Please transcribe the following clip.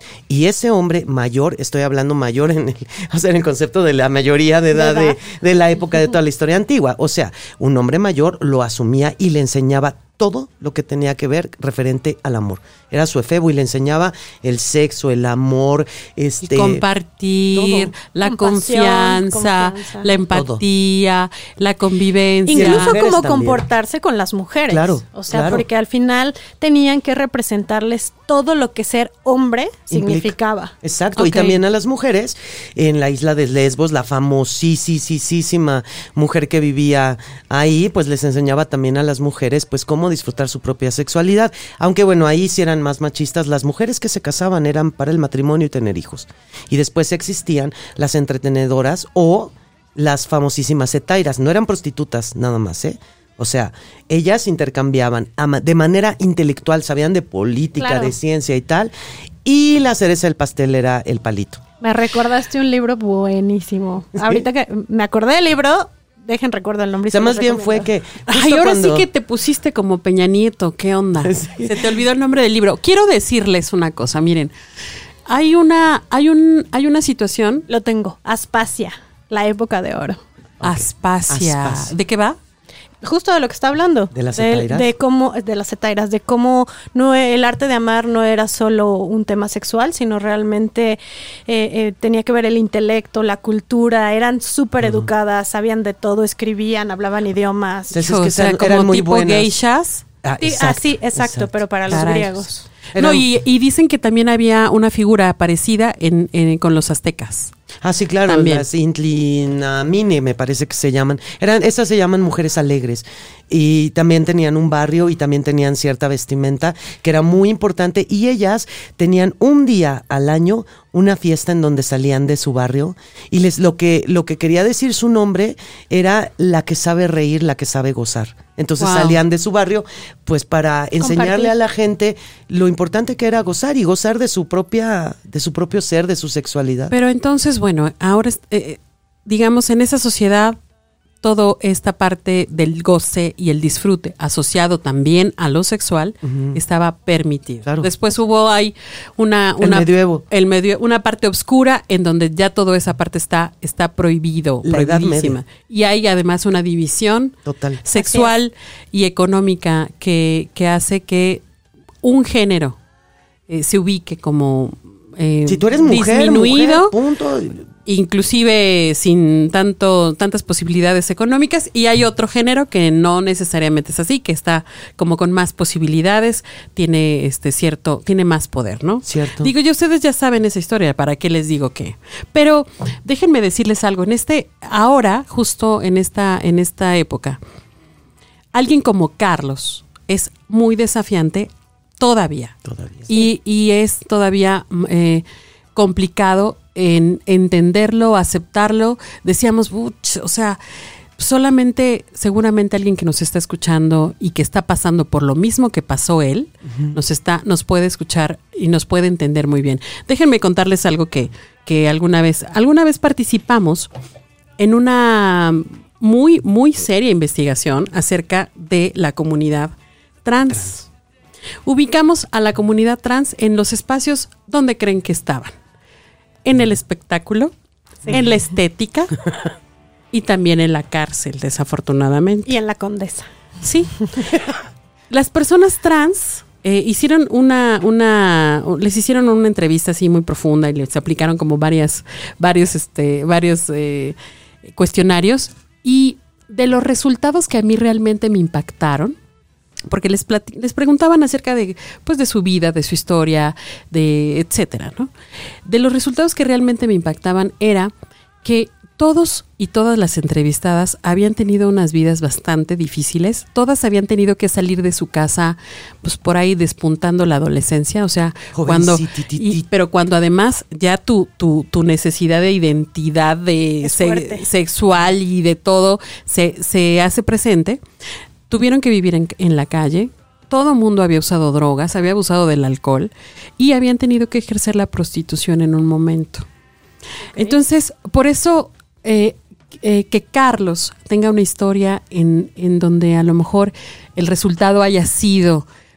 Y ese hombre mayor, estoy hablando mayor en el, o sea, en el concepto de la mayoría de edad de, edad. de la época de toda la historia antigua. O sea, un hombre mayor lo asumía y le enseñaba todo lo que tenía que ver referente al amor. Era su efebo y le enseñaba el sexo, el amor, Y este compartir, todo. la Compasión, confianza, confianza. la empatía, la convivencia. Incluso cómo comportarse con las mujeres. Claro, O sea, claro. porque al final tenían que representarles todo lo que ser hombre Implica. significaba. Exacto, y también a las mujeres en la isla de Lesbos, la famosísima mujer que vivía ahí, pues les enseñaba también a las mujeres pues cómo disfrutar su propia sexualidad. Aunque bueno, ahí sí eran más machistas, las mujeres que se casaban eran para el matrimonio y tener hijos. Y después existían las entretenedoras o las famosísimas etairas, no eran prostitutas nada más, ¿eh? O sea, ellas intercambiaban de manera intelectual, sabían de política, Claro. de ciencia y tal, y la cereza del pastel era el palito. Me recordaste un libro buenísimo. Ahorita que me acordé del libro, dejen recuerdo el nombre. O sea, más bien fue que... Ay, ahora sí que te pusiste como Peña Nieto, ¿qué onda? Se te olvidó el nombre del libro. Quiero decirles una cosa, miren. Hay una, hay un, hay una situación. Lo tengo. Aspasia, la época de oro. Aspasia. ¿De qué va? Justo de lo que está hablando. De las etairas. De, cómo, de las etairas, de cómo no, el arte de amar no era solo un tema sexual, sino realmente eh, eh, tenía que ver el intelecto, la cultura, eran súper educadas, sabían de todo, escribían, hablaban idiomas. Entonces, o sea, como eran muy tipo geishas. Ah, sí, exacto, exacto, pero para los griegos. No, y, dicen que también había una figura parecida en, con los aztecas. Ah, sí, claro, las Intlinamine me parece que se llaman. Eran, esas se llaman mujeres alegres. Y también tenían un barrio y también tenían cierta vestimenta que era muy importante. Y ellas tenían un día al año una fiesta en donde salían de su barrio. Y les lo que, lo que quería decir su nombre era la que sabe reír, la que sabe gozar. Entonces salían de su barrio, pues para enseñarle a la gente lo importante que era gozar y gozar de su propia, de su propio ser, de su sexualidad. Pero entonces, bueno, ahora, eh, digamos, en esa sociedad toda esta parte del goce y el disfrute asociado también a lo sexual estaba permitido. Después hubo hay una una el medioevo. el medio una parte oscura en donde ya toda esa parte está está prohibido, La prohibidísima. Y hay además una división Total. sexual y económica que, que hace que un género eh, se ubique como eh, si tú eres mujer, disminuido, punto inclusive sin tanto tantas posibilidades económicas y hay otro género que no necesariamente es así que está como con más posibilidades tiene este cierto tiene más poder no cierto. Digo yo ustedes ya saben esa historia para qué les digo qué pero déjenme decirles algo en este ahora justo en esta en esta época alguien como Carlos es muy desafiante todavía, todavía. Y, y es todavía eh, complicado en entenderlo, aceptarlo. Decíamos, o sea, solamente seguramente alguien que nos está escuchando y que está pasando por lo mismo que pasó él, nos está, nos puede escuchar y nos puede entender muy bien. Déjenme contarles algo que, que alguna vez, alguna vez participamos en una muy, muy seria investigación acerca de la comunidad trans. Ubicamos a la comunidad trans en los espacios donde creen que estaban en el espectáculo, en la estética y también en la cárcel, desafortunadamente. Y en la condesa. Sí. Las personas trans eh, hicieron una, una, les hicieron una entrevista así muy profunda y les aplicaron como varias, varios, este, varios eh, cuestionarios y de los resultados que a mí realmente me impactaron porque les, les preguntaban acerca de, pues, de su vida, de su historia, de etcétera, ¿no? De los resultados que realmente me impactaban era que todos y todas las entrevistadas habían tenido unas vidas bastante difíciles. Todas habían tenido que salir de su casa, pues por ahí despuntando la adolescencia. O sea, cuando. pero cuando además ya tu, tu, tu necesidad de identidad de sexual y de todo se, se hace presente, tuvieron que vivir en, la calle, todo el mundo había usado drogas, había abusado del alcohol y habían tenido que ejercer la prostitución en un momento. Entonces, por eso eh, eh, que Carlos tenga una historia en, en, donde a lo mejor el resultado haya sido